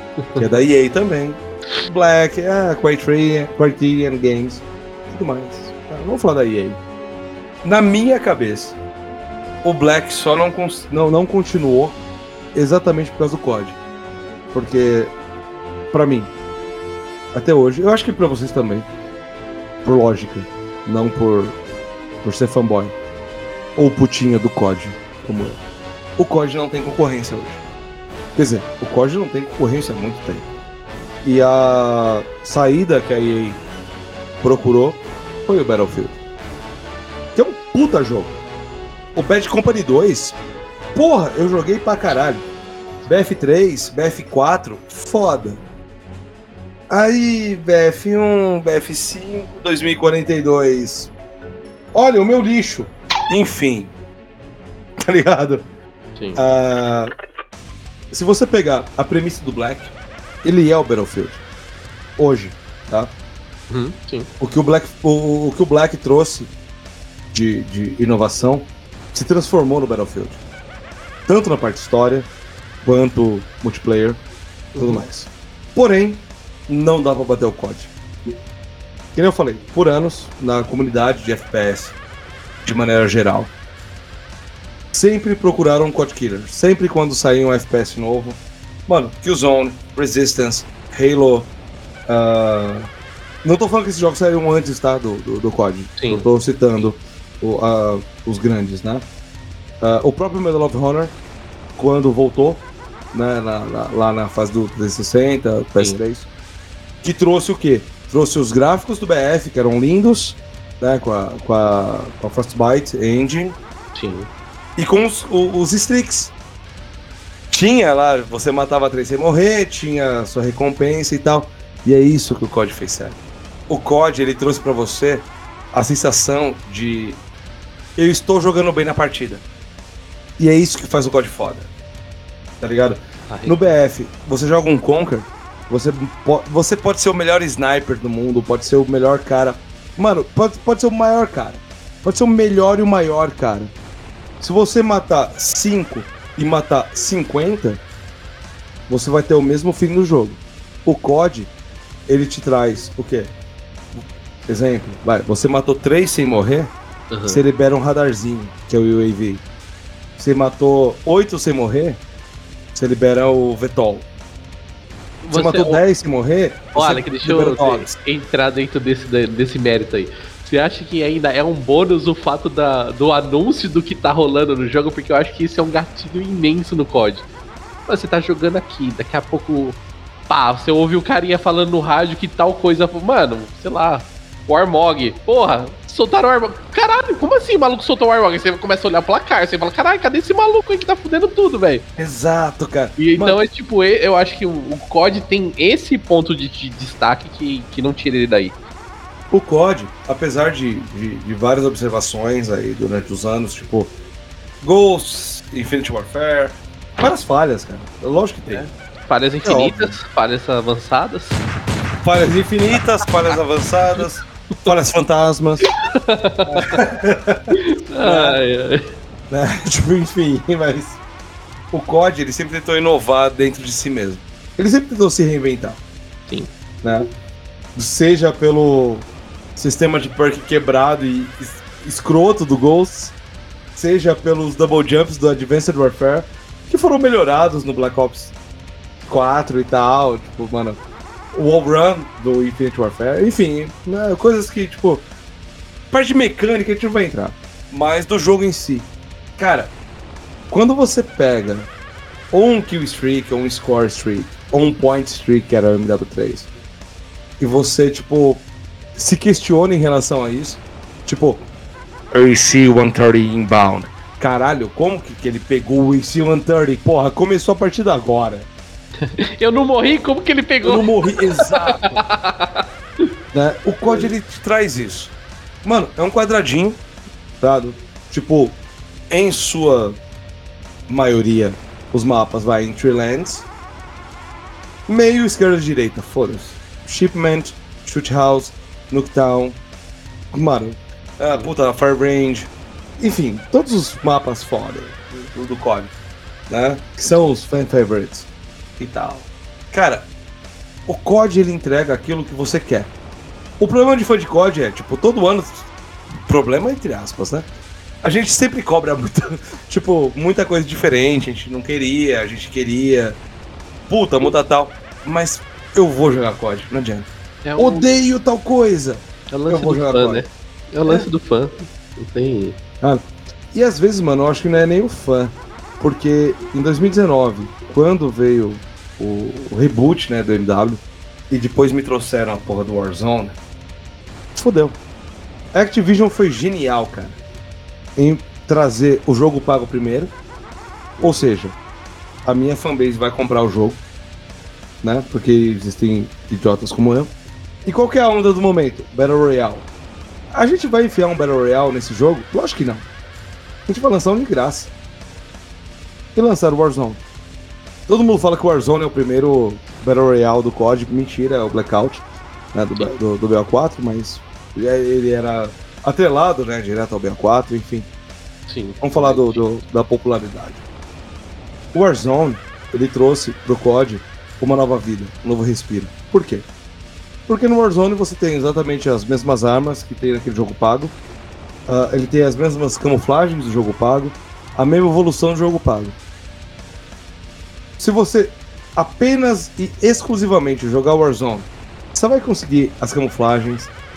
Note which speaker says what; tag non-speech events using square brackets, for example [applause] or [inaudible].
Speaker 1: que é da EA também. Black, ah, Criterion, Criterion Games, tudo mais. Ah, vamos falar da EA. Na minha cabeça, o Black só não, não, não continuou exatamente por causa do COD. Porque, pra mim, até hoje, eu acho que pra vocês também, por lógica, não por, por ser fanboy, ou putinha do COD, como eu. O COD não tem concorrência hoje. Quer dizer, o COD não tem concorrência há muito tempo. E a saída que a EA procurou foi o Battlefield. Que é um puta jogo. O Bad Company 2, porra, eu joguei pra caralho. BF3, BF4, foda. Aí, BF1, BF5, 2042. Olha, o meu lixo. Enfim. [laughs] Tá ligado?
Speaker 2: Sim.
Speaker 1: Ah, se você pegar a premissa do Black, ele é o Battlefield. Hoje, tá?
Speaker 2: Uhum, sim.
Speaker 1: O que o Black, o, o que o Black trouxe de, de inovação se transformou no Battlefield. Tanto na parte história, quanto multiplayer, tudo mais. Porém, não dá pra bater o COD. Que eu falei, por anos, na comunidade de FPS, de maneira geral, sempre procuraram um COD Killer. Sempre quando saía um FPS novo. Mano, Killzone, Resistance, Halo. ah, não tô falando que esses jogos saíram antes, tá? Do, do, do COD.
Speaker 2: Sim.
Speaker 1: Eu tô citando o- ah, os grandes, né? Ah, o próprio Medal of Honor, quando voltou, né, na- na- lá na fase do 360, PS3, que trouxe o quê? Trouxe os gráficos do BF, que eram lindos, né, com a, com a, com a Frostbite Engine,
Speaker 2: Sim.
Speaker 1: E com os, o- os streaks. Tinha lá, você matava três sem morrer, tinha sua recompensa e tal. E é isso que o COD fez certo. O COD, ele trouxe pra você a sensação de eu estou jogando bem na partida. E é isso que faz o COD foda. Tá ligado? No BF, você joga um Conquer, você, po- você pode ser o melhor sniper do mundo, pode ser o melhor cara. Mano, pode, pode ser o maior cara. Pode ser o melhor e o maior cara. Se você matar 5 e matar 50, você vai ter o mesmo fim no jogo. O COD, ele te traz o quê? Exemplo, vai, você matou 3 sem morrer,
Speaker 2: Uhum.
Speaker 1: você libera um radarzinho, que é o UAV. Você matou 8 sem morrer, você libera o VTOL. Você,
Speaker 2: Você-
Speaker 1: matou 10 sem morrer,
Speaker 2: Olha,
Speaker 1: você
Speaker 2: que deixa eu entrar dentro desse, desse mérito aí. Você acha que ainda é um bônus o fato da, do anúncio do que tá rolando no jogo? Porque eu acho que isso é um gatilho imenso no COD. Você tá jogando aqui, daqui a pouco. Pá, você ouve o carinha falando no rádio que tal coisa. Mano, sei lá, o Armog. Porra, soltaram o Armog. Caralho, como assim o maluco soltou o Armog? Aí você começa a olhar o placar, você fala, caralho, cadê esse maluco aí que tá fudendo tudo, velho?
Speaker 1: Exato, cara.
Speaker 2: E então é tipo, eu acho que o, o COD tem esse ponto de, de destaque que, que não tira ele daí.
Speaker 1: O COD, apesar de, de, de várias observações aí durante os anos, tipo Ghosts, Infinite Warfare, várias falhas, cara. Lógico que tem.
Speaker 2: Falhas infinitas, falhas avançadas.
Speaker 1: Falhas infinitas, falhas avançadas. [laughs] Fora as fantasmas. [laughs]
Speaker 2: Ai, ai.
Speaker 1: né? [laughs] Tipo, enfim, mas o COD ele sempre tentou inovar dentro de si mesmo. Ele sempre tentou se reinventar.
Speaker 2: Sim.
Speaker 1: Né? Seja pelo sistema de perk quebrado e es- escroto do Ghosts, seja pelos double jumps do Advanced Warfare, que foram melhorados no Black Ops 4 e tal, tipo, mano, o wall run do Infinite Warfare, enfim, né, coisas que, tipo, parte mecânica a gente não vai entrar, mas do jogo em si. Cara, quando você pega ou um kill streak, ou um score streak, ou um point streak, que era o MW3, e você, tipo, se questiona em relação a isso, tipo, AC 130 inbound. Caralho, como que, que ele pegou o AC 130? Porra, começou a partida agora. [laughs]
Speaker 2: Eu não morri, como que ele
Speaker 1: Eu
Speaker 2: pegou?
Speaker 1: não morri, exato. [laughs] né? O COD ele te traz isso. Mano, é um quadradinho, tá? Tipo, em sua maioria, os mapas vai em Treelands. Meio esquerda e direita, foda-se. Shipment, Shoot House, Nuketown. Mano, ah, puta, Fire Range. Enfim, todos os mapas foda do, do COD, né? Que são os fan favorites e tal. Cara, o COD ele entrega aquilo que você quer. O problema de fã de COD é, tipo, todo ano. Problema entre aspas, né? A gente sempre cobra muita, [laughs] tipo, muita coisa diferente. A gente não queria, a gente queria. Puta, muda tal. Mas eu vou jogar COD, não adianta.
Speaker 2: É o,
Speaker 1: Odeio tal coisa.
Speaker 2: é o lance do fã,
Speaker 1: agora.
Speaker 2: né? É o lance do fã. Não tem.
Speaker 1: E às vezes, mano, eu acho que não é nem o fã. Porque em 2019, quando veio o, o reboot, né, do MW, e depois me trouxeram a porra do Warzone, fodeu. A Activision foi genial, cara, em trazer o jogo pago primeiro. Ou seja, a minha fanbase vai comprar o jogo, né? Porque existem idiotas como eu. E qual que é a onda do momento? Battle Royale. A gente vai enfiar um Battle Royale nesse jogo? Lógico que não. A gente vai lançar um de graça. E lançar o Warzone. Todo mundo fala que o Warzone é o primeiro Battle Royale do COD. Mentira, é o Blackout né, do, do, do BO4, mas ele era atrelado né, direto ao BO4, enfim.
Speaker 2: Sim.
Speaker 1: Vamos falar do, do- da popularidade. O Warzone, ele trouxe pro COD uma nova vida, um novo respiro. Por quê? Porque no Warzone você tem exatamente as mesmas armas que tem naquele jogo pago. Ah, ele tem as mesmas camuflagens do jogo pago, a mesma evolução do jogo pago. Se você apenas e exclusivamente jogar Warzone, você vai conseguir as camuflagens,